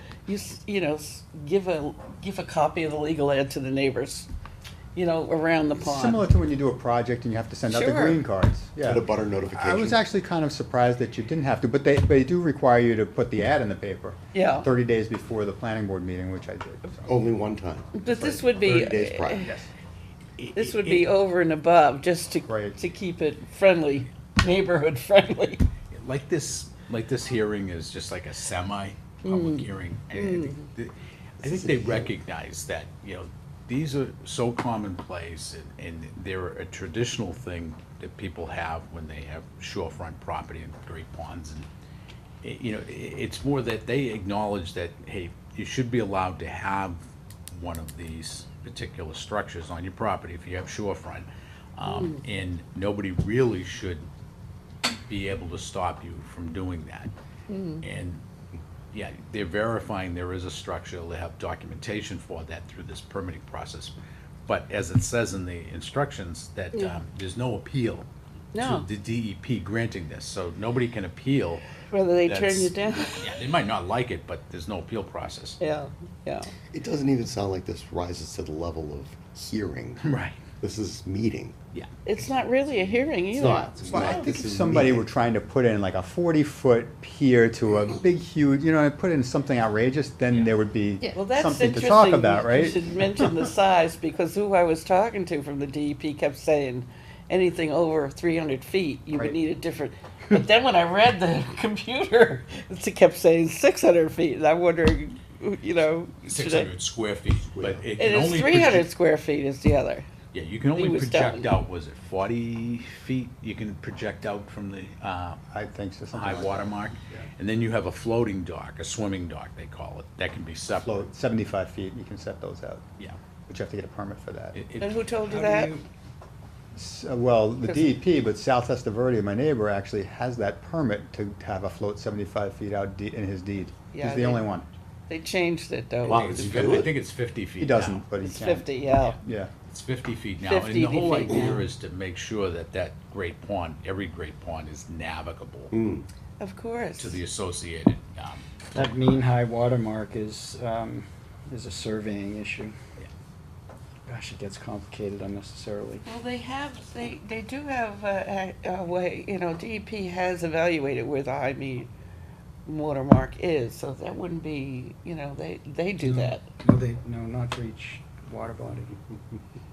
you, s- you know, s- give a, give a copy of the legal ad to the neighbors, you know, around the Similar pond. to when you do a project and you have to send out the Sure. green cards. Yeah. Get a butter I was notification. actually kind of surprised that you didn't have to, but they, they do require you to put the ad in the paper. Yeah. Thirty days before the planning board meeting, which I did. so. Only one time. But this would be. eh, Thirty days prior. This would be over and above, just to, Right. to keep it friendly, neighborhood friendly. like this, like this hearing is just like a semi-public hearing. and I think th- I think they recognize that, you know, these are so commonplace and, and they're a traditional thing that people have when they have shorefront property and great ponds and, i- you know, i- it's more that they acknowledge that, hey, you should be allowed to have one of these particular structures on your property if you have shorefront. Um, and nobody really should be able to stop you from doing that. And, yeah, they're verifying there is a structure, they have documentation for that through this permitting process. But as it says in the instructions, that um, there's no appeal No. to the DEP granting this, so nobody can appeal. Whether they turn That's- you down, Yeah, they might not like it, but there's no appeal process. yeah, yeah. It doesn't even sound like this rises to the level of hearing. Right. This is meeting. Yeah. It's not really a hearing either. Well, I not. think This if is somebody meeting. were trying to put in like a forty-foot pier to a big huge, you know, and put in something outrageous, then there would be Well, that's something interesting. to talk about, You- You right? should mention the size, because who I was talking to from the DEP kept saying, anything over three hundred feet, you would Right. need a different. But then when I read the computer, it kept saying six hundred feet, and I'm wondering, you know. should I- Six hundred square feet, but It it can is only. three hundred project- square feet is the other. Yeah, you can He only was project done. out, was it forty feet? You can project out from the, uh, I think so, something high like that. water mark. And then you have a floating dock, a swimming dock, they call it, that can be separate. Float, seventy-five feet, you can set those out, Yeah. but you have to get a permit for that. It- it- And who told you how that? do S- Uh, Well, the 'Cause- DEP, but South Esta Verde, my neighbor, actually has that permit to have a float seventy-five feet out de- in his deed. Yeah, He's they- the only one. They changed it though. Wow, It's it's fif- I good. think it's fifty feet He now. doesn't, but he It's can. fifty, yeah. Yeah, It's fifty feet now, and 50 the whole feet idea now. is to make sure that that great pond, every great pond is navigable Mm. Of course. to the associated, um, That mean high water mark is, um, is a surveying issue. Gosh, it gets complicated unnecessarily. Well, they have, they, they do have uh, a, a a way, you know, DEP has evaluated where the high mean watermark is, so that wouldn't be, you know, they, they do that. No, they, no, not for each water body.